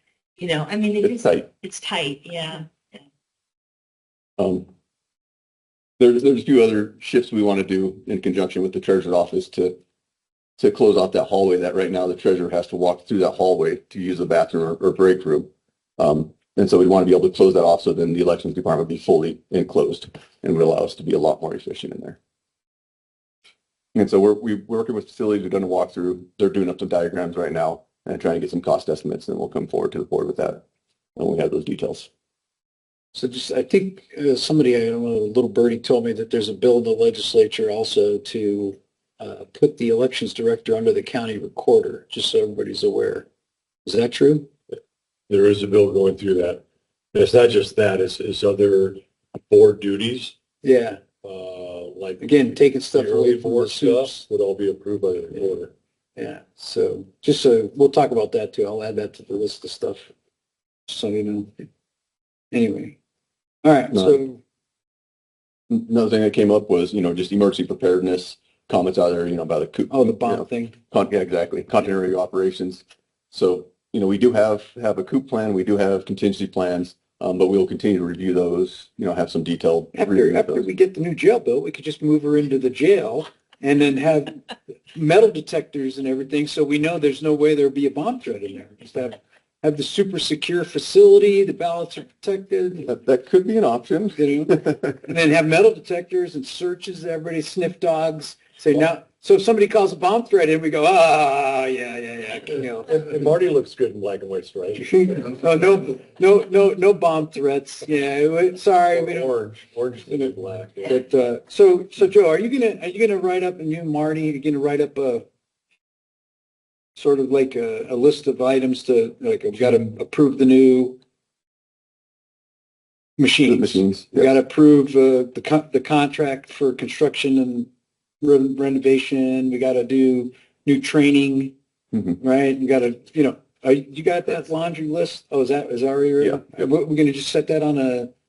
you know, I mean, it It's is, tight. it's tight, yeah. Um, There's, there's a few other shifts we want to do in conjunction with the treasurer's office to, to close off that hallway that right now the treasurer has to walk through that hallway to use the bathroom or, or break room. Um, And so we want to be able to close that off so then the elections department would be fully enclosed and would allow us to be a lot more efficient in there. And so we're, we're working with facilities, we've done a walkthrough, they're doing up some diagrams right now and trying to get some cost estimates and we'll come forward to the board with that when we have those details. So just, I think uh, somebody, I don't know, little birdie told me that there's a bill in the legislature also to uh, put the elections director under the county recorder, just so everybody's aware. Is that true? there is a bill going through that. And it's not just that, it's, it's other board duties, Yeah. uh, like. Again, taking stuff The early away from the board suits. stuff would all be approved by the recorder. Yeah. So just so, we'll talk about that too. I'll add that to the list of stuff. So you know. Anyway. All right. No. So Another thing that came up was, you know, just emergency preparedness comments out there, you know, about the coup. oh, the you know, bomb thing. con- yeah, exactly, continuity of operations. So, you know, we do have, have a coup plan, we do have contingency plans, um, but we'll continue to review those, you know, have some detailed. After, review of after those. we get the new jail built, we could just move her into the jail and then have metal detectors and everything, so we know there's no way there'd be a bomb threat in there. Just have, have the super secure facility, the ballots are protected, That, that could be an option. you know, and then have metal detectors and searches, everybody sniff dogs, say now, so if somebody calls a bomb threat in, we go, ah, yeah, yeah, yeah, you know. And and Marty looks good in black and white stripes. Oh, no, no, no, no bomb threats, yeah, we- sorry, we Or don't. Orange, orange and black. yeah. But, uh, so, so Joe, are you gonna, are you gonna write up, and you and Marty, are you gonna write up a sort of like a, a list of items to, like, we've got to approve the new The machines? Machines. We yeah. got to approve, uh, the con, the contract for construction and re- renovation. We got to do new training, Mhm. right? You got to, you know, are, you you got that laundry list? Oh, is that, is that already written? Yeah, yeah. We're, we're gonna just set that on a